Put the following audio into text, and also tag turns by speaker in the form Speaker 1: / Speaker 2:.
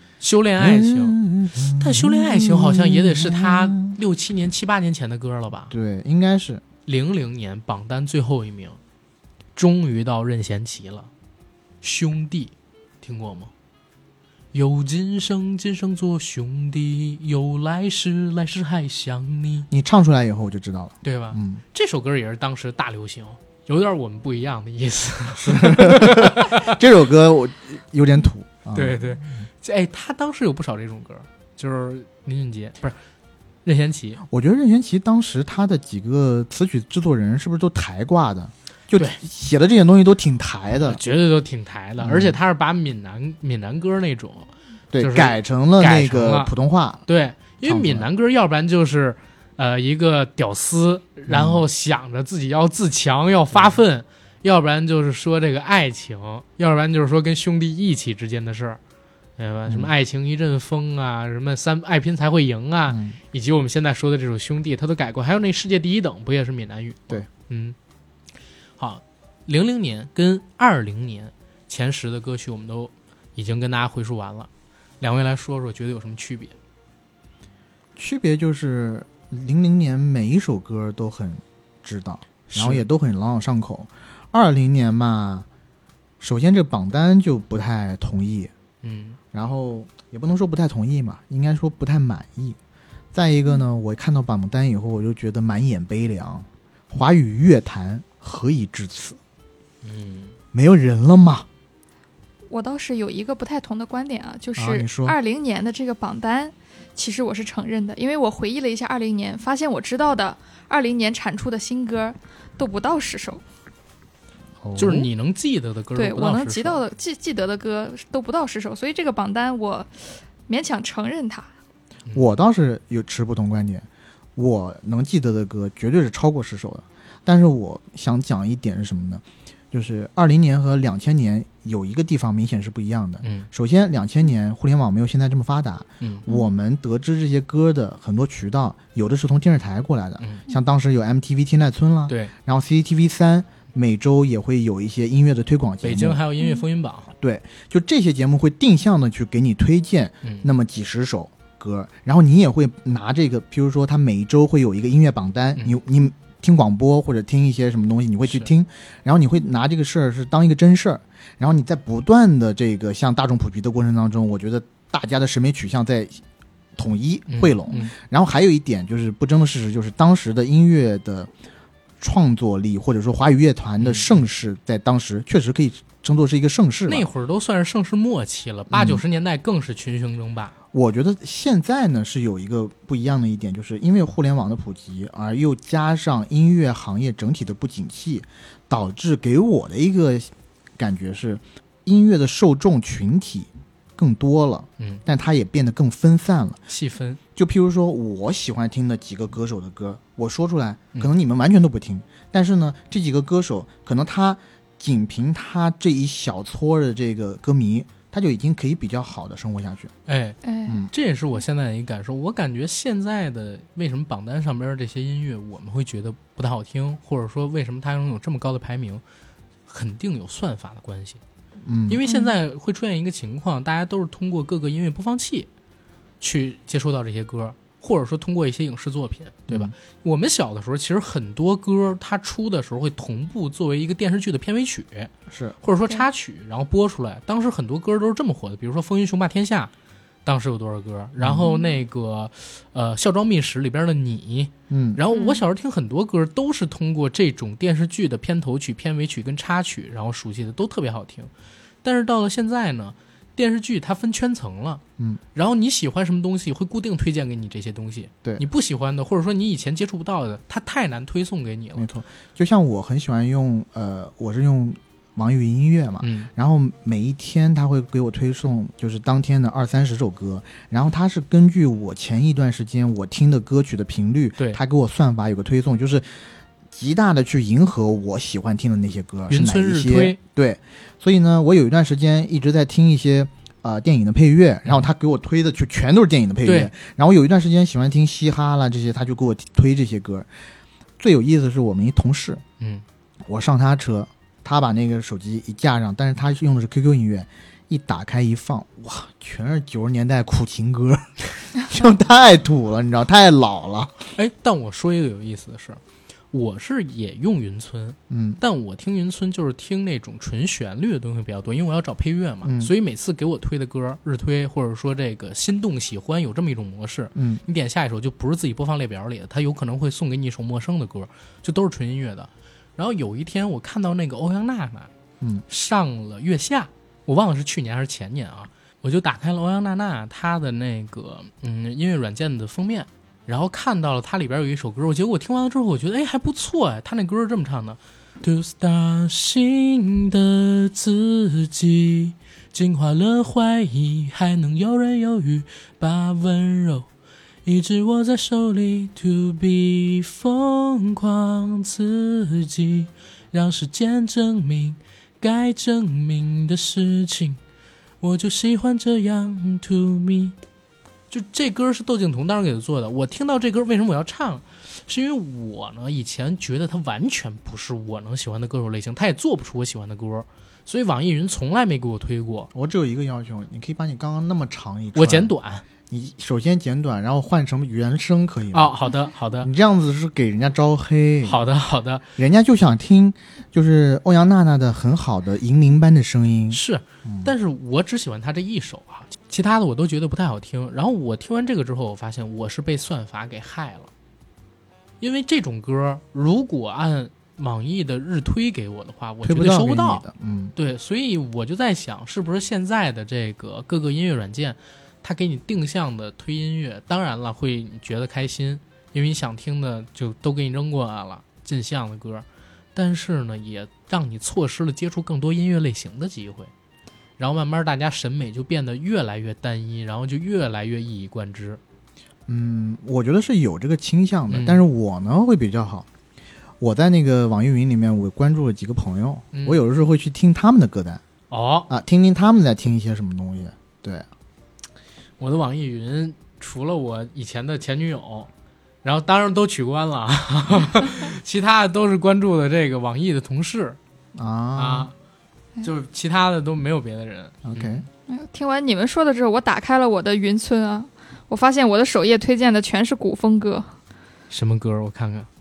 Speaker 1: 修炼爱情》，
Speaker 2: 嗯
Speaker 1: 但《修炼爱情》好像也得是他六七年、七八年前的歌了吧？
Speaker 2: 对，应该是
Speaker 1: 零零年榜单最后一名，终于到任贤齐了。兄弟，听过吗？有今生，今生做兄弟；有来世，来世还想你，
Speaker 2: 你唱出来以后我就 知道了。
Speaker 1: 对吧？
Speaker 2: 嗯，
Speaker 1: 这首歌也是当时大流行，有点我们不一样的意思。
Speaker 2: 这首歌我有点土。啊、
Speaker 1: 对，对，这哎，他当时有不少这种歌，就是林俊杰不是任贤齐，
Speaker 2: 我觉得任贤齐当时他的几个词曲制作人是不是都台挂的？就
Speaker 1: 对
Speaker 2: 写的这些东西都挺台的，
Speaker 1: 绝对都挺台的，
Speaker 2: 嗯
Speaker 1: 而且他是把闽南闽南歌那种
Speaker 2: 对，
Speaker 1: 就是
Speaker 2: 改成了
Speaker 1: 改
Speaker 2: 那
Speaker 1: 成
Speaker 2: 个
Speaker 1: 了
Speaker 2: 普通话，
Speaker 1: 对，因为
Speaker 2: 唱出来
Speaker 1: 闽南歌要不然就是呃一个屌丝，然后想着自己要自强，要发奋；
Speaker 2: 嗯
Speaker 1: 要不然就是说这个爱情，要不然就是说跟兄弟义气之间的事儿，明白吧？
Speaker 2: 嗯
Speaker 1: 什么爱情一阵风啊，什么三爱拼才会赢啊，
Speaker 2: 嗯，
Speaker 1: 以及我们现在说的这种兄弟，他都改过。还有那世界第一等，不也是闽南语？
Speaker 2: 对，
Speaker 1: 嗯，好，零零年跟二零年前十的歌曲，我们都已经跟大家回述完了。两位来说说，觉得有什么区别？
Speaker 2: 区别就是零零年每一首歌都很知道，然后也都很朗朗上口。二零年嘛，首先这榜单就不太同意，
Speaker 1: 嗯，
Speaker 2: 然后也不能说不太同意嘛，应该说不太满意。再一个呢，我看到榜单以后，我就觉得满眼悲凉。华语乐坛何以至此？
Speaker 1: 嗯，
Speaker 2: 没有人了吗？
Speaker 3: 我倒是有一个不太同的观点啊，就是
Speaker 2: 啊你说
Speaker 3: 二零年的这个榜单，其实我是承认的，因为我回忆了一下二零年，发现我知道的二零年产出的新歌都不到十首，
Speaker 1: 就是你能记得的歌，
Speaker 3: 哦对我能记到
Speaker 1: 的，
Speaker 3: 的记记得的歌都不到十首，所以这个榜单我勉强承认它。
Speaker 2: 我倒是有持不同观点，我能记得的歌绝对是超过十首的。但是我想讲一点是什么呢？就是二零年和两千年有一个地方明显是不一样的。
Speaker 1: 嗯
Speaker 2: 首先，两千年互联网没有现在这么发达，
Speaker 1: 嗯
Speaker 2: 我们得知这些歌的很多渠道，有的是从电视台过来的，
Speaker 1: 嗯，
Speaker 2: 像当时有 MTV 天籁村啦，
Speaker 1: 对，
Speaker 2: 然后 CCTV 三每周也会有一些音乐的推广节目，
Speaker 1: 北京还有音乐风云榜，
Speaker 2: 就这些节目会定向的去给你推荐
Speaker 1: 嗯，
Speaker 2: 那么几十首歌，然后你也会拿这个，比如说他每一周会有一个音乐榜单，
Speaker 1: 嗯
Speaker 2: 你你听广播或者听一些什么东西，你会去
Speaker 1: 是
Speaker 2: 听，然后你会拿这个事儿是当一个真事儿，然后你在不断的这个向大众普及的过程当中，我觉得大家的审美取向在统一
Speaker 1: 嗯
Speaker 2: 汇拢，
Speaker 1: 嗯
Speaker 2: 然后还有一点就是不争的事实，就是当时的音乐的创作力，或者说华语乐团的盛世，在当时确实可以称作是一个盛世吧。嗯
Speaker 1: 那会儿都算是盛世末期了，八九十年代更是群雄争霸，
Speaker 2: 我觉得现在呢是有一个不一样的一点，就是因为互联网的普及，而又加上音乐行业整体的不景气，导致给我的一个感觉是，音乐的受众群体更多了，
Speaker 1: 嗯，
Speaker 2: 但它也变得更分散了。
Speaker 1: 细分，
Speaker 2: 就譬如说，我喜欢听的几个歌手的歌，我说出来，
Speaker 1: 嗯
Speaker 2: 可能你们完全都不听。但是呢，这几个歌手，可能他仅凭他这一小撮的这个歌迷，他就已经可以比较好的生活下去。
Speaker 1: 哎，
Speaker 3: 哎，
Speaker 2: 嗯
Speaker 1: 这也是我现在的一个感受。我感觉现在的为什么榜单上边儿这些音乐我们会觉得不太好听，或者说为什么它能有这么高的排名，肯定有算法的关系。
Speaker 2: 嗯，
Speaker 1: 因为现在会出现一个情况，大家都是通过各个音乐播放器去接收到这些歌，或者说通过一些影视作品，对
Speaker 2: 嗯
Speaker 1: 吧？我们小的时候，其实很多歌它出的时候会同步作为一个电视剧的片尾曲，
Speaker 2: 是
Speaker 1: 或者说插曲，然后播出来。当时很多歌都是这么火的，比如说《风云雄霸天下》，当时有多少歌，然后那个呃《孝庄秘史》里边的你，
Speaker 2: 嗯，
Speaker 1: 然后我
Speaker 3: 嗯
Speaker 1: 小时候听很多歌都是通过这种电视剧的片头曲、片尾曲跟插曲，然后熟悉的都特别好听。但是到了现在呢，电视剧它分圈层了，
Speaker 2: 嗯，
Speaker 1: 然后你喜欢什么东西会固定推荐给你这些东西，
Speaker 2: 对
Speaker 1: 你不喜欢的或者说你以前接触不到的，它太难推送给你了
Speaker 2: 没，错。就像我很喜欢用呃，我是用网易云音乐嘛，
Speaker 1: 嗯
Speaker 2: 然后每一天他会给我推送就是当天的二三十首歌，然后他是根据我前一段时间我听的歌曲的频率，
Speaker 1: 对
Speaker 2: 他给我算法有个推送，就是极大的去迎合我喜欢听的那些歌啊是
Speaker 1: 云
Speaker 2: 哪
Speaker 1: 村
Speaker 2: 一
Speaker 1: 日
Speaker 2: 些。
Speaker 1: 推，
Speaker 2: 对，所以呢，我有一段时间一直在听一些。呃，电影的配乐，然后他给我推的就全都是电影的配乐
Speaker 1: 对。
Speaker 2: 然后有一段时间喜欢听嘻哈啦这些，他就给我推这些歌。最有意思是我们一同事，
Speaker 1: 嗯，
Speaker 2: 我上他车，他把那个手机一架上，但是他用的是 QQ 音乐，一打开一放，哇，全是九十年代苦情歌， 就太土了，你知道，太老了。
Speaker 1: 哎，但我说一个有意思的事儿，我是也用云村，
Speaker 2: 嗯
Speaker 1: 但我听云村就是听那种纯旋律的东西比较多，因为我要找配乐嘛，
Speaker 2: 嗯
Speaker 1: 所以每次给我推的歌，日推或者说这个心动喜欢有这么一种模式，
Speaker 2: 嗯
Speaker 1: 你点下一首就不是自己播放列表里的，它有可能会送给你一首陌生的歌，就都是纯音乐的。然后有一天我看到那个欧阳娜娜
Speaker 2: 嗯
Speaker 1: 上了月下，我忘了是去年还是前年啊，我就打开了欧阳娜娜她的那个嗯音乐软件的封面，然后看到了它里边有一首歌，我结果我听完了之后，我觉得哎还不错哎，它那歌是这么唱的：To star 新的自己，进化了怀疑，还能游刃有余，把温柔。一直握在手里，to be 疯狂自己，让时间证明该证明的事情，我就喜欢这样 to me。就这歌是窦靖童当时给他做的，我听到这歌为什么我要唱，是因为我呢以前觉得他完全不是我能喜欢的歌手类型，他也做不出我喜欢的歌，所以网易云从来没给我推过，
Speaker 2: 我只有一个要求，你可以把你刚刚那么长一串，
Speaker 1: 我剪，短
Speaker 2: 你首先剪短，然后换成原声可以吗？
Speaker 1: 啊、好的好的
Speaker 2: 你这样子是给人家招黑，，
Speaker 1: 好的好的，
Speaker 2: 人家就想听，就是欧阳娜娜的很好的银铃般的声音，
Speaker 1: 是
Speaker 2: 嗯，
Speaker 1: 但是我只喜欢他这一首啊，其他的我都觉得不太好听。然后我听完这个之后，我发现我是被算法给害了，因为这种歌如果按网易的日推给我的话，我绝
Speaker 2: 推不
Speaker 1: 对
Speaker 2: 到
Speaker 1: 收
Speaker 2: 给
Speaker 1: 不
Speaker 2: 你
Speaker 1: 到。
Speaker 2: 的，嗯，
Speaker 1: 对，所以我就在想，是不是现在的这个各个音乐软件，它给你定向的推音乐，当然了，会你觉得开心，因为你想听的就都给你扔过来了，进项的歌。但是呢，也让你错失了接触更多音乐类型的机会，然后慢慢大家审美就变得越来越单一，然后就越来越一以贯之。
Speaker 2: 嗯，我觉得是有这个倾向的，
Speaker 1: 嗯
Speaker 2: 但是我呢会比较好。我在那个网易云里面，我关注了几个朋友，
Speaker 1: 嗯
Speaker 2: 我有的时候会去听他们的歌单
Speaker 1: 哦，
Speaker 2: 啊，听听他们在听一些什么东西。对，
Speaker 1: 我的网易云除了我以前的前女友，然后当然都取关 了，啊，其他的都是关注的这个网易的同事
Speaker 2: 啊
Speaker 1: 啊，
Speaker 3: 嗯
Speaker 1: 就是其他的都没有别的人。
Speaker 2: o k
Speaker 1: 嗯
Speaker 3: 哎呦听完你们说的之后，我打开了我的云村啊，我发现我的首页推荐的全是古风歌。
Speaker 1: 什么歌儿？我看看《